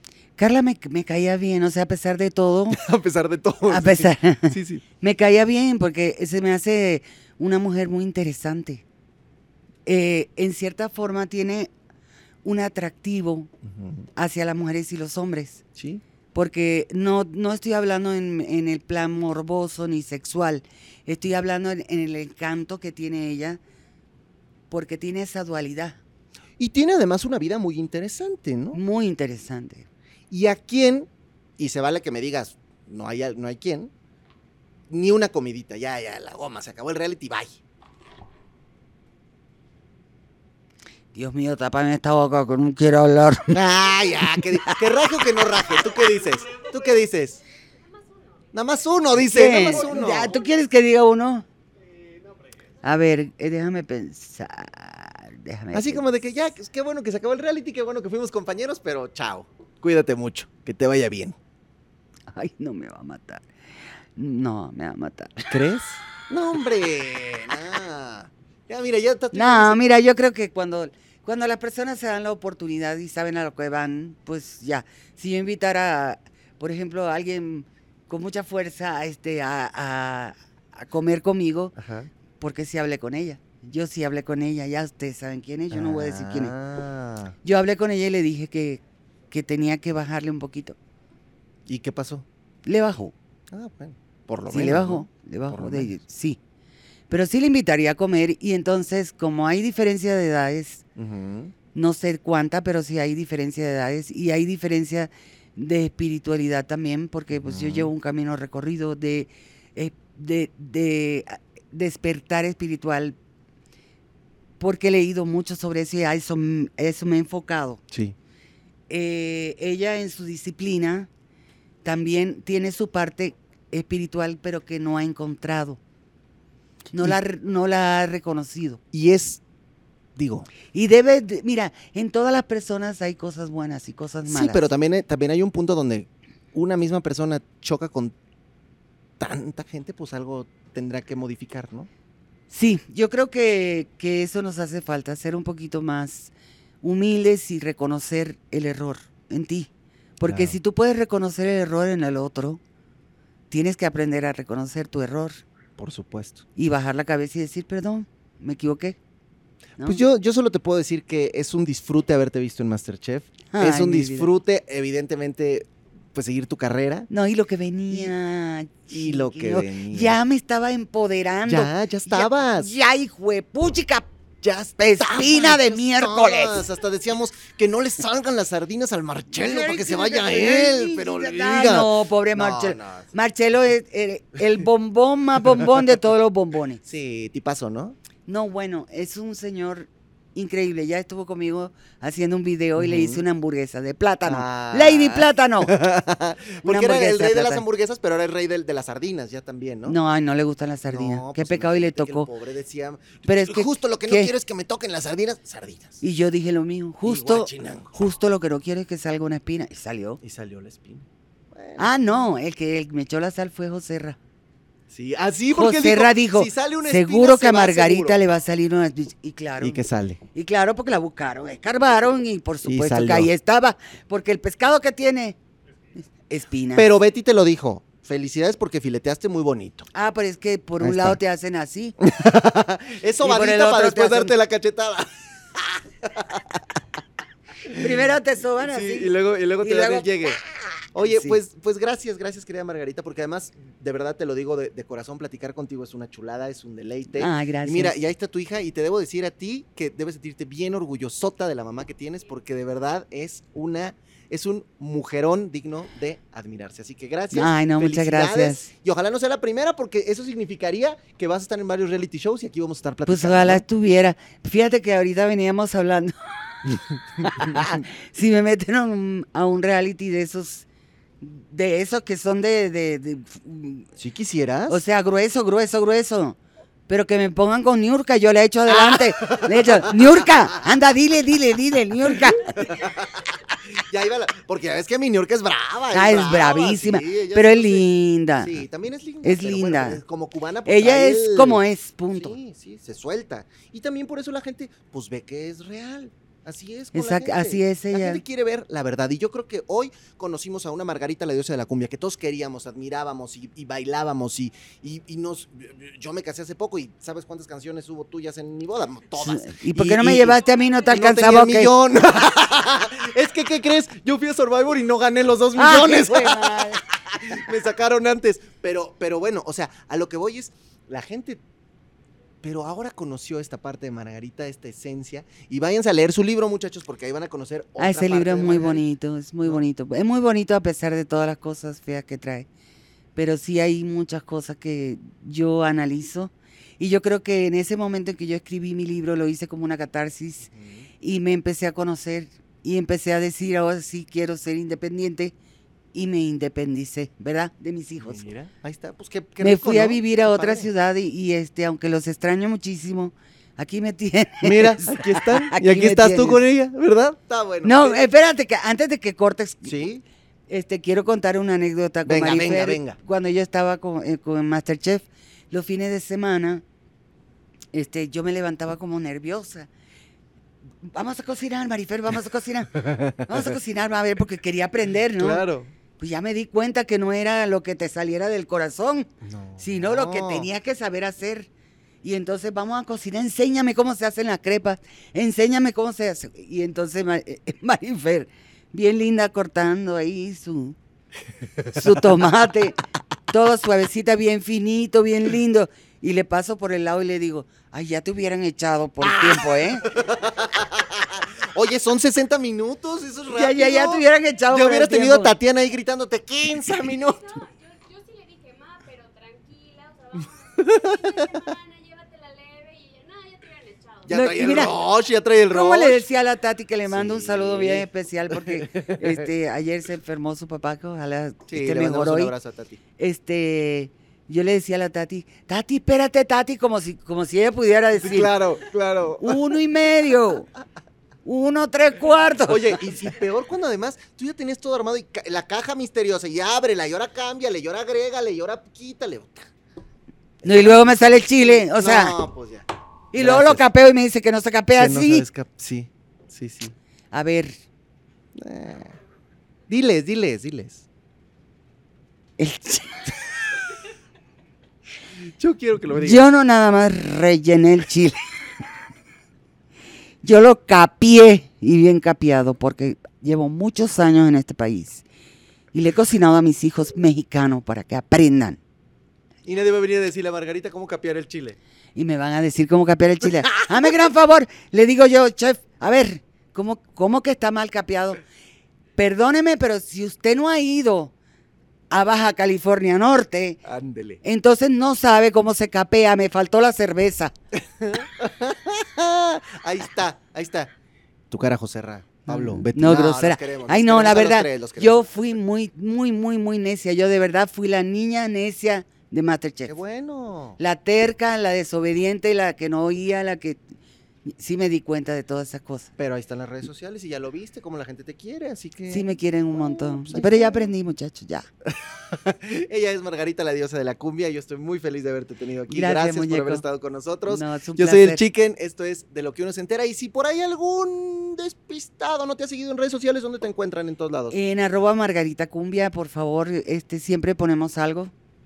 Carla me, me caía bien, o sea, a pesar de todo, A pesar de todo. a pesar, Sí, sí. me caía bien porque se me hace una mujer muy interesante. Eh, en cierta forma tiene un atractivo hacia las mujeres y los hombres. Sí. Porque no, no estoy hablando en, en el plan morboso ni sexual, estoy hablando en, en el encanto que tiene ella, porque tiene esa dualidad Y tiene además una vida muy interesante, ¿no? muy interesante. ¿Y a quién? Y se vale que me digas, no hay, no hay quién, ni una comidita, ya, ya, la goma, se acabó el reality, bye. Dios mío, tápame esta boca que no quiero hablar. Ah, ya, que, raje o que no raje, ¿tú qué dices? ¿Tú qué dices? Nada más uno, dice, ¿Qué? nada más uno. Ya, ¿Tú quieres que diga uno? A ver, eh, déjame pensar. Déjame Así como de que ya, qué bueno que se acabó el reality, qué bueno que fuimos compañeros, pero chao. Cuídate mucho, que te vaya bien. Ay, no me va a matar. No, me va a matar. ¿Crees? No, hombre, nah. Ya, mira, ya está. No, mira, yo creo que cuando, cuando las personas se dan la oportunidad y saben a lo que van, pues ya. Si yo invitara, por ejemplo, a alguien con mucha fuerza este, a, a- a comer conmigo, Ajá. porque sí hablé con ella. Yo sí hablé con ella, ya ustedes saben quién es, yo no voy a decir quién es. Ah. Yo hablé con ella y le dije que, que tenía que bajarle un poquito. ¿Y qué pasó? Le bajó. Ah, bueno, por lo Sí, menos. le ¿no? bajó, le bajó de sí. Pero sí le invitaría a comer y entonces, como hay diferencia de edades, no sé cuánta, pero sí hay diferencia de edades y hay diferencia de espiritualidad también, porque pues yo llevo un camino recorrido de, eh, de, de, despertar espiritual, porque he leído mucho sobre eso y a eso, a eso me he enfocado. Sí. Eh, ella en su disciplina también tiene su parte espiritual, pero que no ha encontrado. No, Y- la, no la ha reconocido. Y es, digo, Y debe, de- mira, en todas las personas hay cosas buenas y cosas malas. sí, pero también, hay- también hay un punto donde una misma persona choca con tanta gente, pues algo tendrá que modificar, ¿no? Sí, yo creo que, que eso nos hace falta, ser un poquito más humildes y reconocer el error en ti. Porque Claro. si tú puedes reconocer el error en el otro, tienes que aprender a reconocer tu error Por supuesto. y bajar la cabeza y decir, perdón, me equivoqué. ¿no? Pues yo, yo solo te puedo decir que es un disfrute haberte visto en Masterchef. es Ay, un vida. disfrute, evidentemente, pues seguir tu carrera. No, y lo que venía. Y lo que venía. Ya me estaba empoderando. Ya, ya estabas. Ya, hijo de puchica. Ya Espina de miércoles. Hasta decíamos que no le salgan las sardinas al Marcelo para que se vaya Ay, él, pero ay, diga. No, pobre No, Marcelo. no. Marcelo es el, el bombón más bombón de todos los bombones. Sí, tipazo, ¿no? No, bueno, es un señor increíble. Ya estuvo conmigo haciendo un video y le hice una hamburguesa de plátano. Ah. Lady Plátano. Porque era el rey de de las hamburguesas, pero era el rey del- de, las sardinas ya también, ¿no? No, ay, no le gustan las sardinas. No, Qué pues pecado y le tocó. El pobre decía, Pero es que- justo lo que no quiero es que me toquen las sardinas, sardinas. Y yo dije lo mismo. Justo, justo lo que no quiero es que salga una espina. Y salió. Y salió la espina. Bueno, Ah, no, el que me echó la sal fue Joserra. Sí, así porque José dijo, Ra dijo, si sale una espina, seguro se que a Margarita seguro". le va a salir una... Y claro. Y que sale. Y claro, porque la buscaron, escarbaron y por supuesto que ahí estaba, porque el pescado que tiene espinas. Pero Betty te lo dijo. Felicidades porque fileteaste muy bonito. Ah, pero es que por Ahí un lado te hacen así. Eso Y otro para después hacen- darte la cachetada. Primero te soban Sí, así. y luego, y luego Y te luego- el llegue. Oye, Sí. pues, pues gracias, gracias, querida Margarita, porque además, de verdad te lo digo de, de corazón, platicar contigo es una chulada, es un deleite. Ah, Y gracias. mira, y ahí está tu hija, y te debo decir a ti que debes sentirte bien orgullosota de la mamá que tienes, porque de verdad es una, es un mujerón digno de admirarse. Así que gracias. Ay, no, muchas gracias. Y ojalá no sea la primera, porque eso significaría que vas a estar en varios reality shows y aquí vamos a estar platicando. Pues ojalá estuviera. Fíjate que ahorita veníamos hablando. si me meten a un, a un reality de esos, de esos que son de, de- de- Si quisieras. o sea, grueso, grueso, grueso. Pero que me pongan con Niurka, yo le he hecho adelante. Le he hecho, Niurka, anda, dile, dile, dile, Niurka. ya iba la- porque ya ves que mi York es brava. Ah, es brava, bravísima, sí, pero es linda. Sí, también es linda. Es linda. bueno, como cubana. pues, Ella es como es, punto. Sí, sí, se suelta. Y también por eso la gente, pues ve que es real. Así es. con la Exacto, gente. así es La ella. gente quiere ver la verdad. Y yo creo que hoy conocimos a una Margarita, la diosa de la cumbia, que todos queríamos, admirábamos y, y bailábamos. Y, y, y nos. Yo me casé hace poco y ¿sabes cuántas canciones hubo tuyas en mi boda? Todas. ¿Y por qué no me llevaste a mí? ¿No te no tenía alcanzaba? el o qué? millón. es que, ¿qué crees? Yo fui a Survivor y no gané los dos Ay, millones. Me sacaron antes. Pero, pero bueno, o sea, a lo que voy es, la gente. Pero ahora conoció esta parte de Margarita, esta esencia. Y váyanse a leer su libro, muchachos, porque ahí van a conocer. Otra Ah, ese parte libro es muy bonito, es muy ¿no? bonito. Es muy bonito a pesar de todas las cosas feas que trae. Pero sí hay muchas cosas que yo analizo. Y yo creo que en ese momento en que yo escribí mi libro lo hice como una catarsis y me empecé a conocer y empecé a decir, ahora sí quiero ser independiente y me independicé, ¿verdad? De mis hijos. Mira, ahí está. Pues qué, qué me rico, fui a ¿no? vivir a otra ciudad y, y, este, aunque los extraño muchísimo, aquí me tienen. Mira, aquí están. y Aquí estás tú tienes. con ella, ¿verdad? Está bueno. No, espérate, que antes de que cortes, Sí. este, quiero contar una anécdota con Venga, Marifer. venga, venga. Cuando yo estaba con, eh, con Masterchef, los fines de semana, este, yo me levantaba como nerviosa. Vamos a cocinar, Marifer, vamos a cocinar. Vamos a cocinar, a ver, porque quería aprender, ¿no? Claro. Pues ya me di cuenta que no era lo que te saliera del corazón, No. sino lo que tenía que saber hacer. Y entonces vamos a cocinar, enséñame cómo se hacen las crepas, enséñame cómo se hace. Y entonces Ma- eh, Marifer, bien linda cortando ahí su, su tomate, todo suavecita, bien finito, bien lindo. Y le paso por el lado y le digo, ay, ya te hubieran echado por tiempo, ¿eh? Oye, son 60 minutos, eso es rápido. Ya, ya, ya te hubieran echado Ya hubieras tenido a. Tatiana ahí gritándote 15 minutos. No, yo, yo sí le dije, ma, pero tranquila, o sea, vamos a fin de semana, llévatela leve y ella, no, ya te hubieran echado. Ya No, trae y el mira, rush, ya trae el rush. ¿Cómo le decía a la Tati que le mando un Sí. saludo bien especial? Porque este, ayer se enfermó su papá, que ojalá Sí, esté le mandamos mejor un hoy. abrazo a Tati. Este, yo le decía a la Tati, Tati, espérate, Tati, como si, como si ella pudiera decir, Claro, claro. uno y medio, uno tres cuartos. Oye, y si peor cuando además tú ya tenías todo armado y ca- la caja misteriosa y ábrela y ahora cámbiale y ahora agrégale y ahora quítale. No, y luego me sale el chile, o sea, No, pues ya. y luego lo capeo y me dice que no se capea Que no así. sabes cap- sí, sí, sí. A ver, Eh, Diles, diles, diles. el Yo quiero que lo digas. yo no nada más rellené el chile. Yo lo capié y bien capiado porque llevo muchos años en este país y le he cocinado a mis hijos mexicanos para que aprendan. Y nadie va a venir a decirle a Margarita cómo capear el chile. Y me van a decir cómo capear el chile. Hazme gran favor. Le digo yo, chef, a ver, ¿cómo, cómo que está mal capeado? Perdóneme, pero si usted no ha ido a Baja California Norte, Ándele. entonces no sabe cómo se capea. Me faltó la cerveza. ahí está, ahí está. Tu cara, Joserra. Pablo, Betty. No, los grosera. queremos, Ay, los no, la verdad, tres, yo fui muy, muy, muy, muy necia. Yo de verdad fui la niña necia de Qué Masterchef. bueno. La terca, la desobediente, la que no oía, la que... sí me di cuenta de todas esas cosas. Pero ahí están las redes sociales y ya lo viste, como la gente te quiere, así que... Sí me quieren un montón. pues Pero ya aprendí, muchachos, ya. Ella es Margarita, la diosa de la cumbia, yo estoy muy feliz de haberte tenido aquí. Gracias, Gracias, por haber estado con nosotros. No, es un Yo soy el. Chicken, esto es de lo que uno se entera. Y si por ahí algún despistado no te ha seguido en redes sociales, ¿dónde te encuentran en todos lados? En arroba Margarita Cumbia, por favor, este, siempre ponemos algo.